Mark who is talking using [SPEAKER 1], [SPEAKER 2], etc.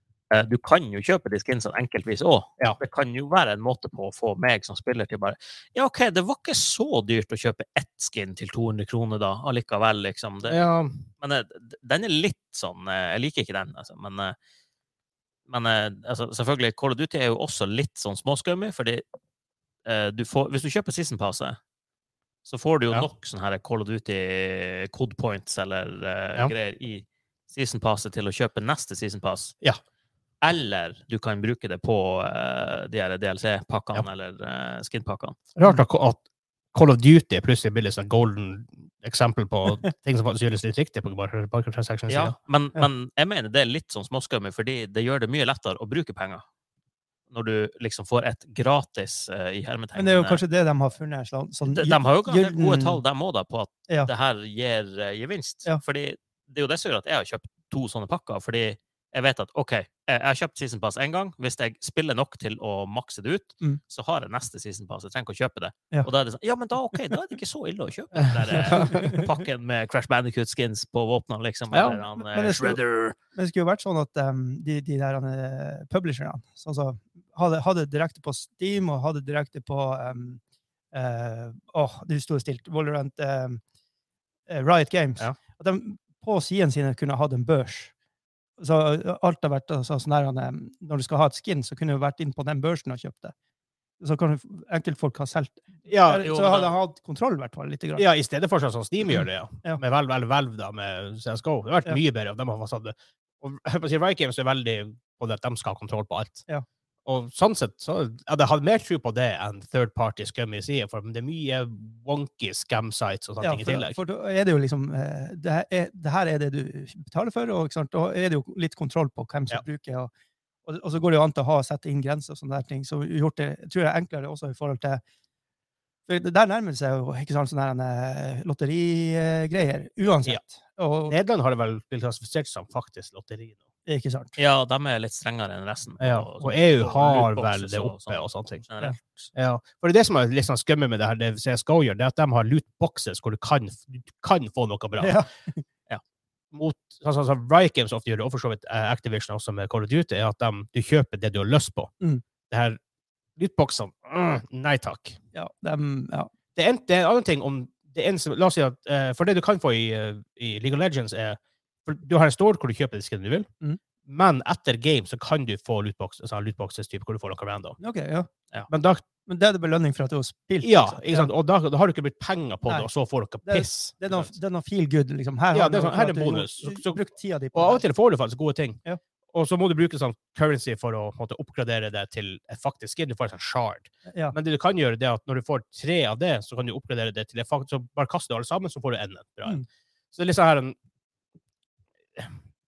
[SPEAKER 1] Eh, Du kan jo kjøpe de skinsene enkeltvis òg.
[SPEAKER 2] Ja.
[SPEAKER 1] Det kan jo være en måte på å få meg som spiller til bare Ja, OK, det var ikke så dyrt å kjøpe ett skin til 200 kroner da, allikevel, liksom. Det,
[SPEAKER 2] Ja,
[SPEAKER 1] men eh, d- den er litt sånn eh, Jeg liker ikke den, altså. Men, eh, men eh, altså, selvfølgelig, Call of Duty er jo også litt sånn småskummi, fordi eh, du får, hvis du kjøper Season Passet, så får du jo
[SPEAKER 2] Ja.
[SPEAKER 1] nok sånne her Call of Duty eh, code points eller eh,
[SPEAKER 2] Ja.
[SPEAKER 1] greier i Season Passet til å kjøpe neste Season Pass.
[SPEAKER 2] Ja.
[SPEAKER 1] Eller du kan bruke det på eh, de her DLC-pakkene eller eh, skin-pakkene.
[SPEAKER 2] Rart at at Call of Duty plutselig blir litt sånn golden eksempel på ting som faktisk gjøres litt riktig på microtransactions.
[SPEAKER 1] Ja,
[SPEAKER 2] Ja.
[SPEAKER 1] men,
[SPEAKER 3] Ja.
[SPEAKER 1] men jeg mener det er litt sånn småskummi, fordi det gjør det mye lettere å bruke penger. Når du liksom får et gratis eh, i hermetegn.
[SPEAKER 3] Men det er jo kanskje det de har funnet. en slags- Sånn,
[SPEAKER 1] de, de har jo garantert gode
[SPEAKER 3] gylden-
[SPEAKER 1] tall, de òg, på at
[SPEAKER 3] Ja.
[SPEAKER 1] det her gir eh, gevinst.
[SPEAKER 3] Ja.
[SPEAKER 1] Fordi det er jo det som gjør at jeg har kjøpt to sånne pakker. Fordi jeg vet at OK, jeg, jeg har kjøpt Season Pass én gang. Hvis jeg spiller nok til å makse det ut,
[SPEAKER 3] Mm.
[SPEAKER 1] så har jeg neste Season Pass. Jeg trenger ikke å kjøpe det.
[SPEAKER 3] Ja.
[SPEAKER 1] Og da er det sånn Ja, men da OK, da er det ikke så ille å kjøpe den der eh, pakken med Crash Bandicoot-skins på våpnene, liksom.
[SPEAKER 2] Ja,
[SPEAKER 1] Eller han
[SPEAKER 3] men
[SPEAKER 1] eh,
[SPEAKER 3] det skulle-
[SPEAKER 1] Shredder.
[SPEAKER 3] Men det skulle jo vært sånn at em, de, de der eh, publisherne sånn som hadde, hadde direkte på Steam og hadde direkte på em, eh, Åh, det sto stilt. Valorant em, eh, Riot Games.
[SPEAKER 1] Ja.
[SPEAKER 3] At de på sidene sine kunne hatt en børs. Så alt har vært altså, sånn der, em, Når du skal ha et skin, så kunne du vært inn på den børsen og kjøpt det. Så kan du- enkeltfolk ha solgt det.
[SPEAKER 2] Ja,
[SPEAKER 1] jo,
[SPEAKER 3] Så
[SPEAKER 1] men
[SPEAKER 3] hadde
[SPEAKER 1] da-
[SPEAKER 3] de hatt kontroll, i hvert fall. Lite grann.
[SPEAKER 2] ja, i stedet for sånn som Steam gjør det, ja.
[SPEAKER 3] Ja.
[SPEAKER 2] Med Valve eller Valve, da, med CSGO. Det har vært
[SPEAKER 3] Ja.
[SPEAKER 2] mye bedre. og De har faktisk hatt det. Og jeg får si, Riot Games er veldig på det at de skal ha kontroll på alt.
[SPEAKER 3] Ja.
[SPEAKER 2] Og sånn sett så jeg hadde hatt mer tro på det enn third party scum i siden, for det er mye wonky scam sites og sånne
[SPEAKER 3] Ja,
[SPEAKER 2] ting i
[SPEAKER 3] for,
[SPEAKER 2] tillegg.
[SPEAKER 3] for da er det jo liksom eh, det her, er, det her er det du betaler for, og ikke sant? da er det jo litt kontroll på hvem som
[SPEAKER 2] Ja.
[SPEAKER 3] bruker. Og, og, og så går det jo an til å ha, sette inn grenser og sånne der ting, som gjort det tror jeg er enklere også i forhold til for det Der nærmer det seg jo ikke sant, sånne her, eh, lotterigreier, uansett. Og,
[SPEAKER 2] Nederland har det vel blitt klassifisert som faktisk lotteri nå.
[SPEAKER 3] ikke sant?
[SPEAKER 1] Ja, de er litt strengere enn resten.
[SPEAKER 2] Ja,
[SPEAKER 1] på-
[SPEAKER 2] og sånn EU
[SPEAKER 1] på
[SPEAKER 2] har
[SPEAKER 1] lootboxes
[SPEAKER 2] vel det
[SPEAKER 1] og
[SPEAKER 2] oppe
[SPEAKER 1] sånn
[SPEAKER 2] og sånne ting.
[SPEAKER 1] generelt.
[SPEAKER 2] Ja, for det er det som er litt sånn skummelt med det her, det CSGO gjør, det er at de har lootboxes hvor du kan, du kan få noe bra.
[SPEAKER 3] Ja.
[SPEAKER 2] Mot, sånn som sånn, Riot Games ofte gjør det, og for så vidt eh, Activision også med Call of Duty, er at de, du kjøper det du har lyst på.
[SPEAKER 3] Mm.
[SPEAKER 2] Det her lootboxene, mm, nei takk.
[SPEAKER 3] Ja, dem- ja.
[SPEAKER 2] Det er en, det er en annen ting om det er en som, La oss si at eh, For det du kan få i, eh, i League of Legends, er for Du har en store hvor du kjøper disken du vil,
[SPEAKER 3] Mm.
[SPEAKER 2] men etter game så kan du få lootboxes, sånn lootboxes typ, hvor du får noe random.
[SPEAKER 3] Ok, ja.
[SPEAKER 2] Men da
[SPEAKER 3] Men det er det belønning for at du har spilt. liksom.
[SPEAKER 2] Ja,
[SPEAKER 3] sant?
[SPEAKER 2] ikke sant? og da, da har du ikke brukt penger på
[SPEAKER 3] Nei.
[SPEAKER 2] det, og så får dere
[SPEAKER 3] Det er-
[SPEAKER 2] piss.
[SPEAKER 3] Det er
[SPEAKER 2] ikke
[SPEAKER 3] noe,
[SPEAKER 2] sant?
[SPEAKER 3] det er noe feel good. liksom. Her
[SPEAKER 2] Ja,
[SPEAKER 3] har
[SPEAKER 2] det er
[SPEAKER 3] du
[SPEAKER 2] sånn, her er
[SPEAKER 3] at du
[SPEAKER 2] bonus.
[SPEAKER 3] gjort-
[SPEAKER 2] Så- så-
[SPEAKER 3] Brukt tida di
[SPEAKER 2] og
[SPEAKER 3] på
[SPEAKER 2] av og
[SPEAKER 3] det.
[SPEAKER 2] til får du faktisk gode ting.
[SPEAKER 3] Ja.
[SPEAKER 2] Og så må du bruke sånn currency for å på en måte, oppgradere det til et faktisk skin. Du får en sånn shard.
[SPEAKER 3] Ja.
[SPEAKER 2] Men det du kan gjøre, det er at når du får tre av det, så kan du oppgradere det til et faktisk Så bare kaster du alle sammen, så får du enden. Bra.
[SPEAKER 3] Mm.
[SPEAKER 2] Så det er litt sånn her en